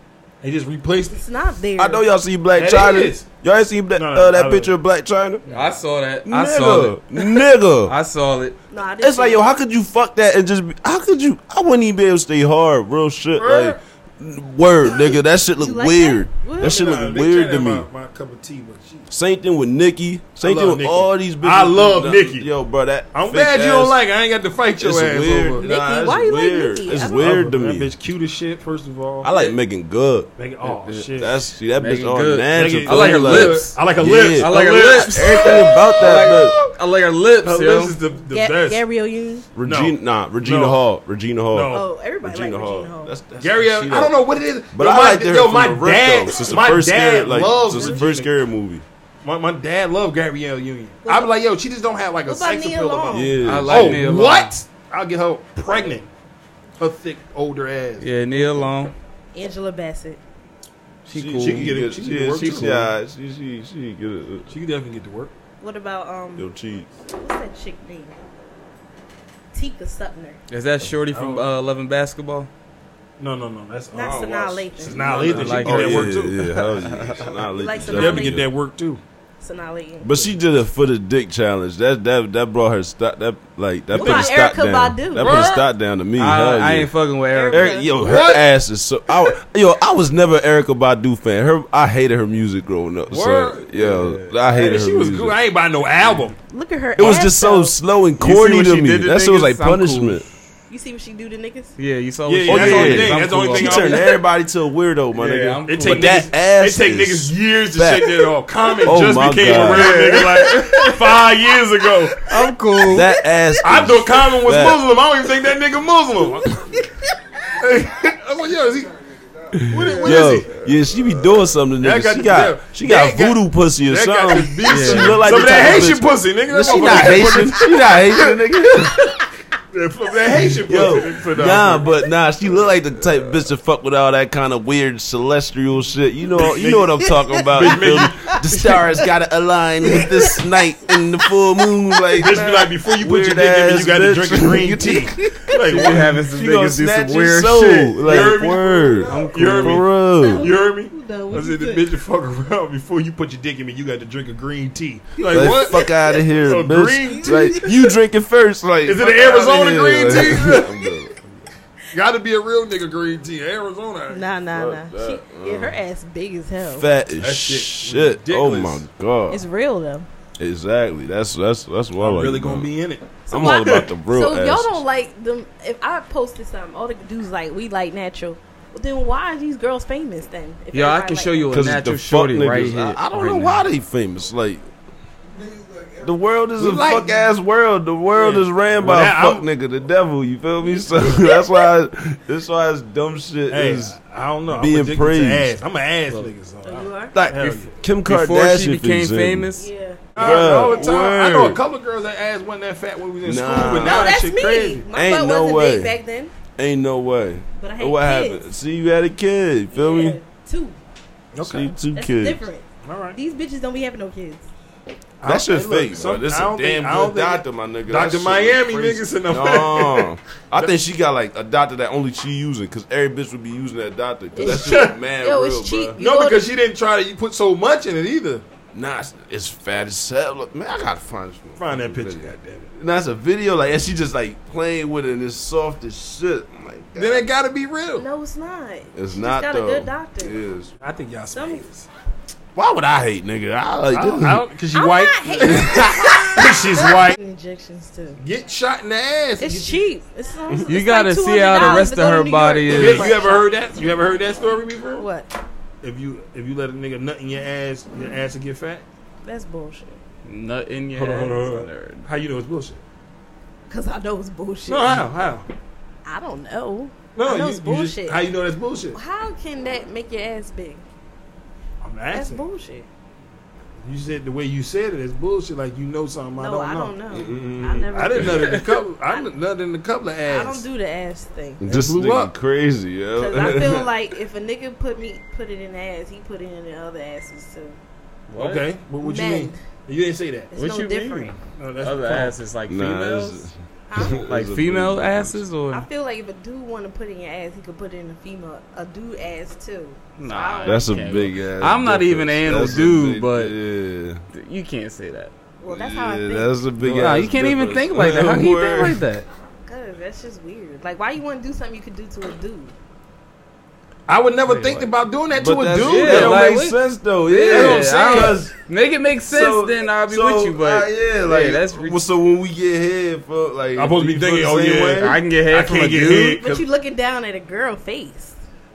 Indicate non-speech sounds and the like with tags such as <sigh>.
They just replaced it. It's not there. I know y'all see Black That China. is. Y'all ain't see Black, No, uh, that I- picture of Black China? I saw that. I nigga, saw it. <laughs> nigga. I saw it. No, I didn't It's like, yo, how could you fuck that and just? Be, how could you? I wouldn't even be able to stay hard. Real shit, Word. like word, nigga. That shit look like weird. that? That, What? shit Nah, look they weird to tryna me. My, my cup of tea, but she- Same thing with Nikki. Same I thing love with Nicki. all these bitches. I love Nah, Nicki. Yo, bro, that. I'm fake glad you don't ass- like. it. I ain't got to fight your It's ass weird. over. Nah, Nicki, it's why you like weird. Nicki? I It's don't- weird to that me. bitch cute as shit. First of all, I like Megan Good. Megan. Oh shit, That's see that bitch Megan all Good. natural. Megan- I like her Feel lips. I like her Yeah. lips. I like her lips. Everything about that look. I like her lips, Her yo. lips is the, the Ga- best. Gabrielle Union. Regina, nah, Regina No. Hall. Regina Hall. No. Oh, everybody Regina like Hall. Regina Hall. That's, that's Gary, uh, what I she don't like. know what it is. But yo, I my, like that yo, from my the rip, dad, though. Since the my first dad scary, like, loves since the Regina. first scary movie. My, my dad loved Gabrielle Union. I'd be like, yo, she just don't have like a What about sex Nia appeal. Long? About her. Yeah. I like oh, Nia Long. what? I'll get her pregnant. Her thick, older ass. Yeah, Nia Long. Angela Bassett. she, cool. she can get it- she can yeah, work she, too. cool. yeah, she, she, she can get it. She could definitely get to work. What about um? Yo, cheat. What's that chick name? Tika Sutner. Is that Shorty from uh, Loving Basketball? No, no, no. That's Not oh, Sanaa She's Lathan. not lethal. I She like can her. get that work Oh, yeah, too. <laughs> yeah, hell yeah. She's not late. Like She's some She definitely ever Sanaa get that work too. Sanaa Lathan. But she did it for the dick challenge. That that that brought her stop. That like that What put a about stop Erykah down. Badu? That put a What? stop down to me. I, Hell I yeah. ain't fucking with Eric. Eric, yo, her What? ass is so. I, yo, I was never Erica Badu fan. Her, I hated her music growing up. So, Word. yo, I hated her she was music. cool. I ain't buy no album. Look at her. It was ass, just so though. slow and see corny what to she me. did to That shit was like niggas? I'm cool. punishment. Oh, You see what she do to niggas? Yeah, you saw Yeah, what yeah, that's she did. the only I'm thing. That's the only cool thing She off I'm- it. turned everybody to a weirdo, my Yeah, nigga. I'm It cool. take But that niggas, ass It take is niggas years to fat. shake that off. Common Oh just my became God. a real nigga like five years <laughs> ago. I'm cool. That ass. I is thought Common was fat. Muslim. I don't even think that nigga <laughs> Muslim. I was like, yo, is he? What, is- what is Yo, he? yeah, she be doing something, That nigga. got she the- got, yeah. she got That got- voodoo pussy or That got something. the beast. She look like Some the of that type of Haitian bitch- pussy, nigga. That But she motherfucker- not Haitian. She <laughs> not Haitian, nigga. Some of that Haitian pussy. Yo, put out. nah, but nah, she look like the type of bitch to fuck with all that kind of weird celestial shit. You know, you know what I'm talking about. you feel me? the stars gotta align with this night and the full moon. Like, Bitch be like, before you put your Weird dick in me, ass you gotta bitch. drink a <laughs> green tea. Like, You having some she gonna niggas do snatch some your weird soul. shit. Like, You heard me? word. You heard me? For real. You heard me? No, I what you said, the think? bitch to fuck around before you put your dick in me, you got to drink a green tea. Like, Like, what? fuck out of here, <laughs> A green bitch. tea? Like, you drink it first. Like, Is it fuck an outta Arizona here. green <laughs> Like, Gotta be a real nigga green tea. Arizona. Nah, nah, nah. She, yeah, her ass big as hell. uh. Fat as That shit shit. Oh my ridiculous. god. It's real though. exactly. That's that's that's what I'm like, really man. gonna be in it. I'm all about <laughs> the real. so y'all asses. don't like them. If I posted something, all the dudes like we like natural. Well, then why are these girls famous then? If Yo, I everybody can like show you them? a it's natural the shorty fuck right niggas. here. I, I don't right know now. why they famous. Like Niggas like the world is We a like- fuck ass world. The world Yeah. is ran Well, by that- a fuck I'm- nigga, the devil. You feel me? <laughs> <laughs> So that's why. I, that's why it's dumb shit. Hey, is I don't know. being I'm addicted praised. To ass. I'm an ass nigga. So You I, are. like Hell yeah. Kim Kardashian Before she for became example. famous, Yeah. I, all the time. I know a word. couple of girls that ass wasn't that fat when we was in Nah. school, but now No, No, that Oh, that's shit me. crazy. My Ain't butt no wasn't way. big back then. Ain't no way. But I had what kids. happened? See, you had a kid. Feel Yeah, me? two. See, two That's kids. different. All right. These bitches don't be having no kids. That shit Hey, look, fake, some- bro. This I is a don't think- damn I don't good think- doctor, my Dr. nigga. That shit Miami, crazy. <laughs> niggas in the- <laughs> No, I think she got like a doctor that only she using, cause every bitch would be using that doctor. 'cause that shit was mad Yo, real, it's cheap. bro. You No, go because to- she didn't try to you put so much in it either. Nah, it's, it's fat as hell. Look, man, I gotta find this one. Find that picture, goddamn it. Nah, it's a video like, and she just like playing with it, and it's soft as shit. I'm like, Then it gotta be real. No, it's not. it's She not just got though. a good doctor. It is. I think y'all some Some- haters. Why would I hate nigga? I like this. Because she's white. <laughs> I <laughs> hate she's white. injections too. Get shot in the ass. It's cheap. It's, um, it's You like gotta see how the $200 to rest of go to her New body York. You, is. you ever heard that? You ever heard that story before? What? If you if you let a nigga nut in your ass, your ass will get fat. That's bullshit. Nut in your Hold on, hold on, hold ass. on. How you know it's bullshit? Cause I know it's bullshit. No, how? How? I don't know. No, I know you, it's you just- bullshit. how you know that's bullshit? How can that make your ass big? I'm That's asking. bullshit. you said the way you said it is bullshit. Like you know something. No, I I don't don't know. know. I never. I didn't nut in a <laughs> couple. I didn't nut in a couple of I ass. don't do the ass thing. This blew nigga up. crazy, yo. Cause I feel like if a nigga put me put it in the ass, he put it in the other asses too. Okay, what would you Men. mean? You didn't say that. It's What no you mean? different. No, that's Other wrong. asses like Nah, it's- females, Huh? <laughs> like it's a female thing. asses, I or feel like if a dude want to put it in your ass, he could put it in a female, a dude ass too. Nah, I don't- That's a Can't big ass. I'm not even an difference. anal That's a dude, big- but- yeah. you can't say that. well, that's how I Yeah, think. That's a big Nah, ass. you can't even difference. think like that. How can you think like that? Cause that's just weird. Like, why you want to do something you could do to a dude? I would never think about doing that to But a that's, dude. yeah, that that don't like- make makes sense though. Yeah, Yeah, what I'm saying. I don't- 'Cause- Make it make sense, so- then I'll be so, with you. But uh, yeah, like that's that's. re- so when we get head, for like I'm supposed to be you feel thinking, the oh, same yeah, way? I can get head I from can't a get dude, head. But you looking down at a girl face.